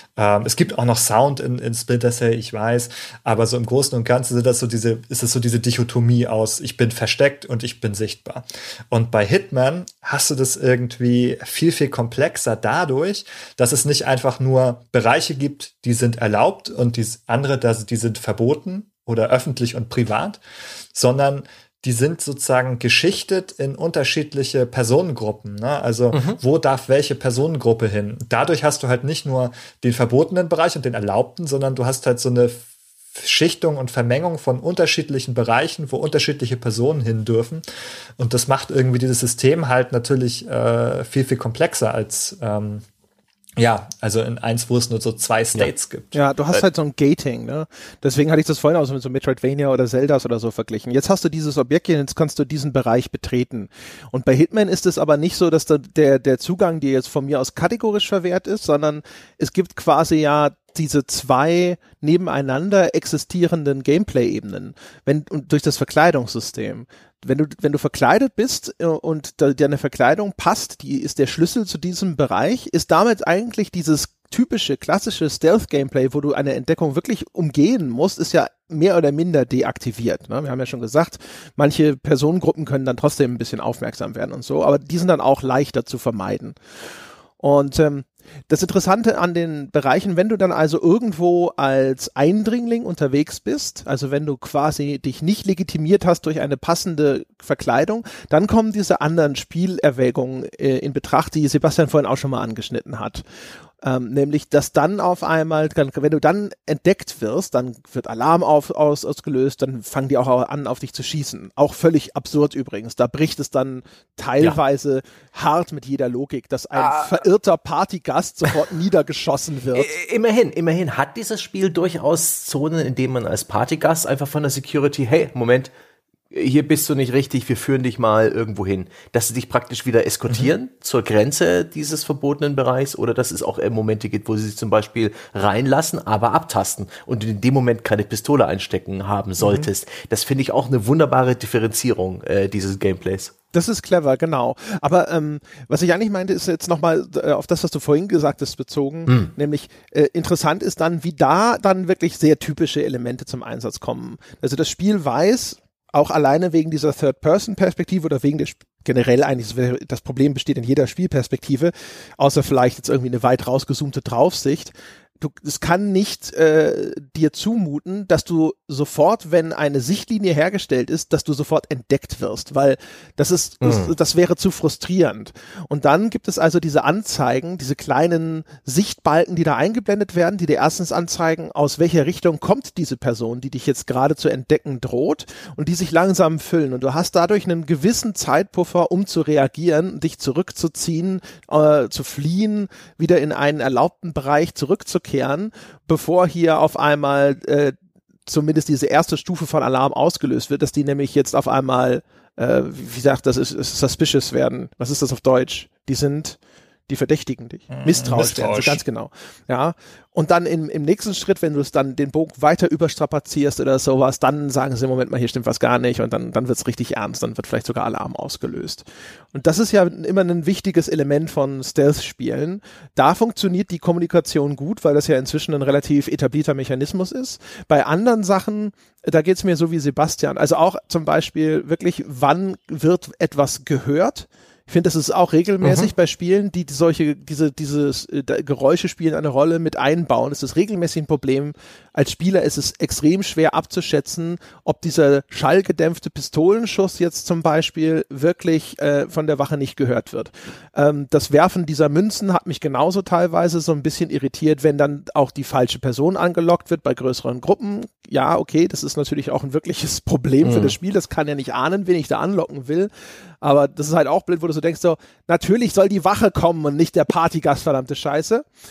Ähm, es gibt auch noch Sound in, in Splinter Cell, ich weiß, aber so im Großen und Ganzen sind das so diese, ist es so diese Dichotomie aus, ich bin versteckt und ich bin sichtbar. Und bei Hitman hast du das irgendwie viel, viel komplexer dadurch, dass es nicht einfach nur Bereiche gibt, die sind erlaubt und die andere, die sind verboten oder öffentlich und privat, sondern die sind sozusagen geschichtet in unterschiedliche Personengruppen. Ne? Also mhm. wo darf welche Personengruppe hin? Dadurch hast du halt nicht nur den verbotenen Bereich und den erlaubten, sondern du hast halt so eine Schichtung und Vermengung von unterschiedlichen Bereichen, wo unterschiedliche Personen hin dürfen. Und das macht irgendwie dieses System halt natürlich äh, viel, viel komplexer als ähm, ja, also in eins, wo es nur so zwei States ja. gibt. Ja, du hast halt so ein Gating, ne? Deswegen hatte ich das vorhin auch so mit so Metroidvania oder Zeldas oder so verglichen. Jetzt hast du dieses Objektchen, jetzt kannst du diesen Bereich betreten. Und bei Hitman ist es aber nicht so, dass der, der Zugang dir jetzt von mir aus kategorisch verwehrt ist, sondern es gibt quasi ja diese zwei nebeneinander existierenden Gameplay-Ebenen, wenn und durch das Verkleidungssystem. Wenn du wenn du verkleidet bist äh, und deine Verkleidung passt, die ist der Schlüssel zu diesem Bereich, ist damit eigentlich dieses typische klassische Stealth-Gameplay, wo du eine Entdeckung wirklich umgehen musst, ist ja mehr oder minder deaktiviert. Ne? Wir haben ja schon gesagt, manche Personengruppen können dann trotzdem ein bisschen aufmerksam werden und so, aber die sind dann auch leichter zu vermeiden. Und ähm, das Interessante an den Bereichen, wenn du dann also irgendwo als Eindringling unterwegs bist, also wenn du quasi dich nicht legitimiert hast durch eine passende Verkleidung, dann kommen diese anderen Spielerwägungen äh, in Betracht, die Sebastian vorhin auch schon mal angeschnitten hat. Ähm, nämlich, dass dann auf einmal, wenn du dann entdeckt wirst, dann wird Alarm auf, aus, ausgelöst, dann fangen die auch an, auf dich zu schießen. Auch völlig absurd übrigens. Da bricht es dann teilweise ja. hart mit jeder Logik, dass ein ah. verirrter Partygast sofort niedergeschossen wird. Immerhin, immerhin hat dieses Spiel durchaus Zonen, in denen man als Partygast einfach von der Security, hey, Moment, hier bist du nicht richtig, wir führen dich mal irgendwo hin. Dass sie dich praktisch wieder eskortieren mhm. zur Grenze dieses verbotenen Bereichs oder dass es auch Momente gibt, wo sie sich zum Beispiel reinlassen, aber abtasten und in dem Moment keine Pistole einstecken haben mhm. solltest. Mhm. Das finde ich auch eine wunderbare Differenzierung äh, dieses Gameplays. Das ist clever, genau. Aber ähm, was ich eigentlich meinte, ist jetzt nochmal äh, auf das, was du vorhin gesagt hast, bezogen. Hm. Nämlich äh, interessant ist dann, wie da dann wirklich sehr typische Elemente zum Einsatz kommen. Also das Spiel weiß, auch alleine wegen dieser Third-Person-Perspektive oder wegen der generell eigentlich das Problem besteht in jeder Spielperspektive, außer vielleicht jetzt irgendwie eine weit rausgezoomte Draufsicht, du, es kann nicht äh, dir zumuten, dass du sofort, wenn eine Sichtlinie hergestellt ist, dass du sofort entdeckt wirst, weil das ist, mhm. das, das, wäre zu frustrierend. Und dann gibt es also diese Anzeigen, diese kleinen Sichtbalken, die da eingeblendet werden, die dir erstens anzeigen, aus welcher Richtung kommt diese Person, die dich jetzt gerade zu entdecken droht und die sich langsam füllen. Und du hast dadurch einen gewissen Zeitpuffer, um zu reagieren, dich zurückzuziehen, äh, zu fliehen, wieder in einen erlaubten Bereich zurückzukehren zurückkehren, bevor hier auf einmal äh, zumindest diese erste Stufe von Alarm ausgelöst wird, dass die nämlich jetzt auf einmal, äh, wie sagt das, ist, ist suspicious werden. Was ist das auf Deutsch? Die sind, Die verdächtigen dich. Mhm. Misstrauisch, Misstrauisch. werden sie, ganz genau. Ja. Und dann im, im nächsten Schritt, wenn du es dann den Bogen weiter überstrapazierst oder sowas, dann sagen sie, Moment mal, hier stimmt was gar nicht und dann, dann wird es richtig ernst, dann wird vielleicht sogar Alarm ausgelöst. Und das ist ja immer ein wichtiges Element von Stealth-Spielen. Da funktioniert die Kommunikation gut, weil das ja inzwischen ein relativ etablierter Mechanismus ist. Bei anderen Sachen, da geht es mir so wie Sebastian. Also auch zum Beispiel wirklich, wann wird etwas gehört? Ich finde, das ist auch regelmäßig mhm. bei Spielen, die solche, diese, dieses äh, Geräusche spielen eine Rolle mit einbauen. Es ist regelmäßig ein Problem. Als Spieler ist es extrem schwer abzuschätzen, ob dieser schallgedämpfte Pistolenschuss jetzt zum Beispiel wirklich äh, von der Wache nicht gehört wird. Ähm, das Werfen dieser Münzen hat mich genauso teilweise so ein bisschen irritiert, wenn dann auch die falsche Person angelockt wird bei größeren Gruppen. Ja, okay, das ist natürlich auch ein wirkliches Problem mhm. für das Spiel. Das kann ja nicht ahnen, wen ich da anlocken will. Aber das ist halt auch blöd, wo du so denkst, so, natürlich soll die Wache kommen und nicht der Partygast, verdammte Scheiße.